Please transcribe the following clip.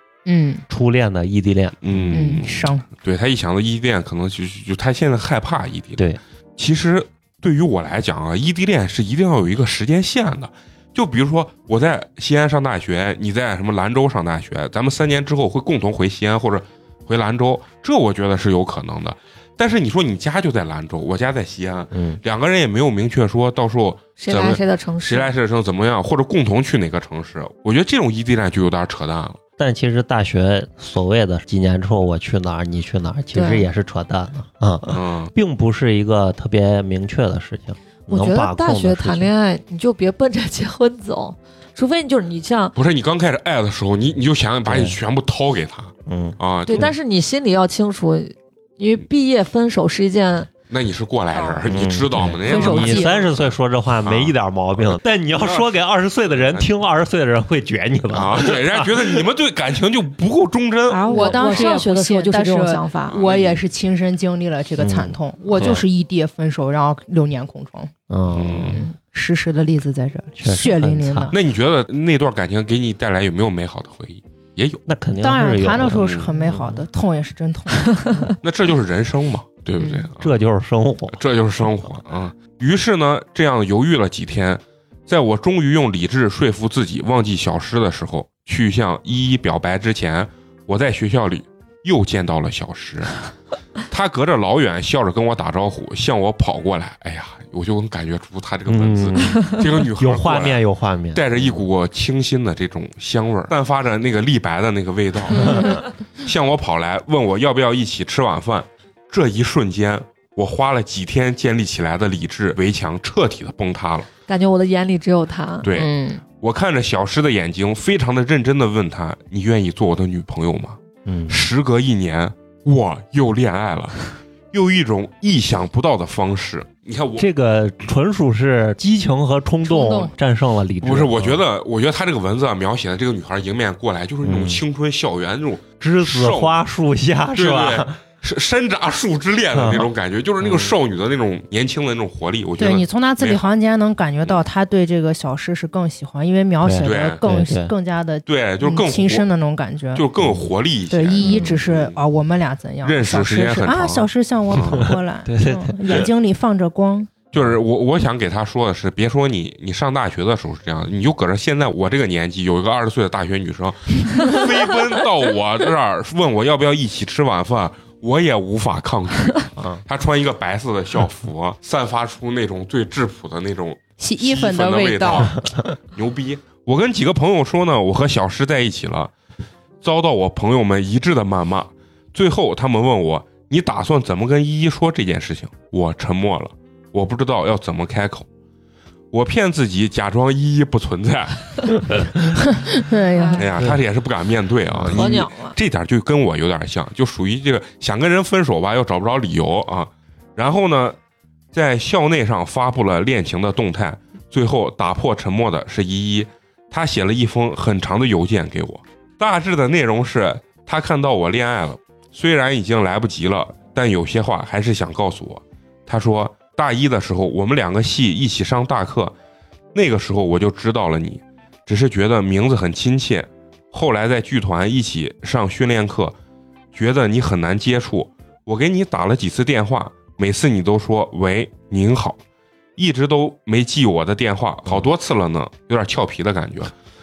嗯初恋的异地恋，嗯嗯，伤，对他一想到异地恋，可能就就就他现在害怕异地恋。对，其实对于我来讲啊，异地恋是一定要有一个时间线的。就比如说我在西安上大学，你在什么兰州上大学，咱们三年之后会共同回西安，或者回兰州，这我觉得是有可能的。但是你说你家就在兰州，我家在西安，嗯，两个人也没有明确说到时候谁咱来们谁的城市，谁来谁生怎么样，或者共同去哪个城市。我觉得这种异地恋就有点扯淡了。但其实大学所谓的几年之后我去哪儿你去哪儿，其实对也是扯淡的啊、嗯嗯， 并不是一个特别明确的事情。我觉能把得控大的学事谈情恋爱，你就别奔着结婚走，除非你就是你像不是你刚开始爱的时候，你你就想把你对全部掏给他嗯，啊。对，但是你心里要清楚，因为毕业分手是一件那你是过来人，嗯你知道吗？对人分家手妈你季三十岁说这话没一点毛 病，啊但你要说给二十岁的人听，二十岁的人会撅你的。啊，对，人家觉得你们对感情就不够忠贞。啊，我当时也上学的时候不信就是但这种想法。我嗯也是亲身经历了这个惨痛，我就是异地分手，然后六年空窗，嗯，实时的例子在这儿，确实血淋淋很的惨。那你觉得那段感情给你带来有没有美好的回忆？也有，那肯定当然是有谈的的嗯时候是很美好的，痛也是真痛。那这就是人生嘛，对不对？啊这就是生活。嗯这就是生活啊。于是呢，这样犹豫了几天，在我终于用理智说服自己忘记小诗的时候，去向依依表白之前，我在学校里又见到了小诗。 他隔着老远笑着跟我打招呼，向我跑过来。哎呀，我就能感觉出他这个文字，嗯，这个女孩有过来画面，有画面，带着一股清新的这种香味儿，散发着那个立白的那个味道， 向我跑来问我要不要一起吃晚饭。这一瞬间，我花了几天建立起来的理智围墙彻底的崩塌了。感觉我的眼里只有他。对、嗯，我看着小诗的眼睛，非常的认真的问他：“你愿意做我的女朋友吗嗯？”，时隔一年，我又恋爱了， 用一种意想不到的方式。你看我。这个纯属是激情和冲冲动动战胜了理智。嗯不是，我觉得，我觉得他这个文字啊，描写的这个女孩迎面过来，就是那种嗯青春校园那种栀子瘦花树下对是吧？对是山楂树之恋的那种感觉，就是那个少女的那种年轻的那种活力，我觉嗯对得你从他字里行间能感觉嗯到他对这个小诗是更喜欢，因为描写的更对对对更加的对，啊就是更嗯活亲身的那种感觉。就是更有活力一些对，。依依嗯只是啊，我们俩怎样？认识小时诗间是很啊，长小诗向我跑过来，对对对嗯眼睛里放着 光。就是我我想给她说的是，别说你你上大学的时候是这样，你就搁着现在我这个年纪，有一个二十岁的大学女 生飞奔到我这儿问我要不要一起吃晚饭。我也无法抗拒 啊！她穿一个白色的校服，散发出那种最质朴的那种洗洗衣粉的味道， 牛逼！我跟几个朋友说呢，我和小诗在一起了，遭到我朋友们一致的谩骂。最后他们问我，你打算怎么跟依依说这件事情？我沉默了，我不知道要怎么开口。我骗自己，假装依依不存在。哎呀。哎，呀，他也是不敢面对啊！鸵你鸟了。这点就跟我有点像，就属于这个想跟人分手吧，又找不着理由啊。然后呢，在校内上发布了恋情的动态，最后打破沉默的是依依，她写了一封很长的邮件给我，大致的内容是她看到我恋爱了，虽然已经来不及了，但有些话还是想告诉我。她说大一的时候我们两个系一起上大课，那个时候我就知道了你，只是觉得名字很亲切，后来在剧团一起上训练课，觉得你很难接触。我给你打了几次电话，每次你都说“喂，您好”，一直都没记我的电话，好多次了呢，有点俏皮的感觉。